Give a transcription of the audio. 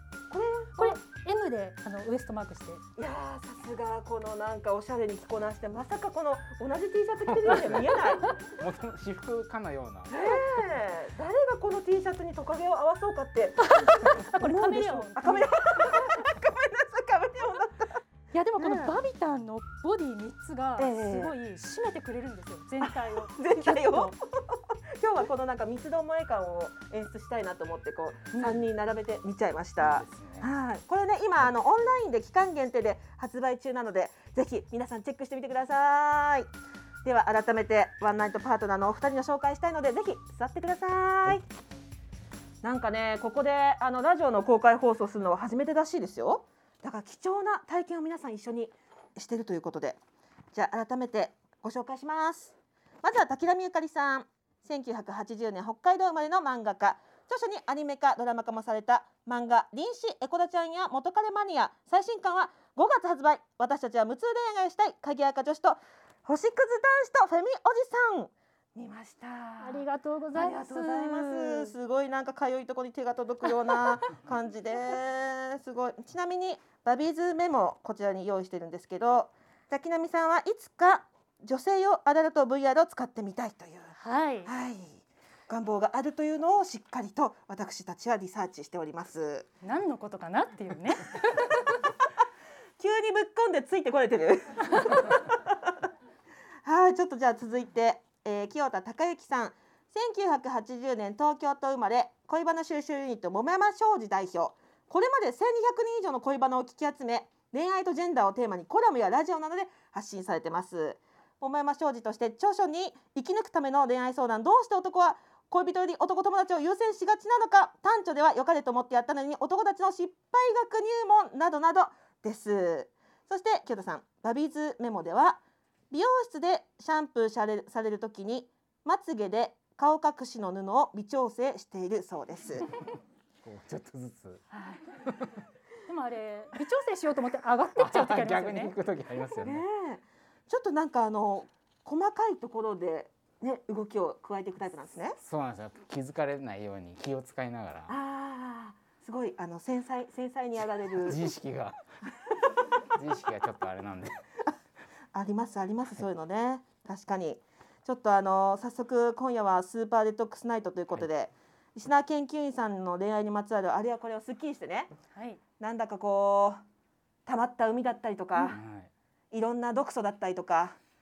これこれ M であのウエストマークして。いやーさすがこのなんかおしゃれに着こなしてまさかこの同じ T シャツ着てるようには見えない ね元の私服かのような。え誰がこの T シャツにトカゲを合わそうかってあ これカメレオン。あカメレオン ごめんなさいカメレオンだったいやでもこのバビタンのボディ三つがええすごい締めてくれるんですよ。全体を。全体を？今日はこのなんか三つどもえ感を演出したいなと思ってこう三人並べて見ちゃいました。はい、これね今あのオンラインで期間限定で発売中なのでぜひ皆さんチェックしてみてください。では改めてワンナイトパートナーのお二人の紹介したいのでぜひ座ってください、なんかねここであのラジオの公開放送するのは初めてらしいですよ。だから貴重な体験を皆さん一緒にしてるということで。じゃあ改めてご紹介します。まずは滝浪ゆかりさん1980年北海道生まれの漫画家著書にアニメ化ドラマ化もされた漫画「臨死エコダちゃん」や「元彼マニア」最新刊は5月発売。私たちは無痛恋愛をしたい鍵垢女子と星屑男子とフェミおじさん。見ました。ありがとうございます。す。すごいなんかかゆいところに手が届くような 感じで。すごい。ちなみにバビーズメモこちらに用意してるんですけど、滝波さんはいつか女性用アダルト VR を使ってみたいという、はい。はい、願望があるというのをしっかりと私たちはリサーチしております。何のことかなっていうね。急にぶっこんでついてこれてる。はい、ちょっとじゃあ続いて、えー、清田孝之さん。1980年東京都生まれ恋バナ収集ユニット桃山商事代表これまで1200人以上の恋バナを聞き集め恋愛とジェンダーをテーマにコラムやラジオなどで発信されてます桃山商事として著書に生き抜くための恋愛相談どうして男は恋人より男友達を優先しがちなのか短調では良かれと思ってやったのに男たちの失敗学入門などなどですそして清田さんバビーズメモでは美容室でシャンプーされるされる時にまつげで顔隠しの布を微調整しているそうです。こうちょっとずつ。でもあれ微調整しようと思って上がってっちゃう時ありますよ 逆にね行。く時ありますよねね。えちょっとなんかあの細かいところでね動きを加えていくタイプなんですね。そうなんですよ。気づかれないように気を使いながら。ああすごいあの繊細繊細にやられる。自意識が。自意識がちょっとあれなんで。ありますありますそういうのね。確かに。ちょっとあの早速今夜はスーパーデトックスナイトということで、石縄研究員さんの恋愛にまつわるあれやこれをすっきりしてね。はい。なんだかこう溜まった海だったりとか、はいいろんな毒素だったりとか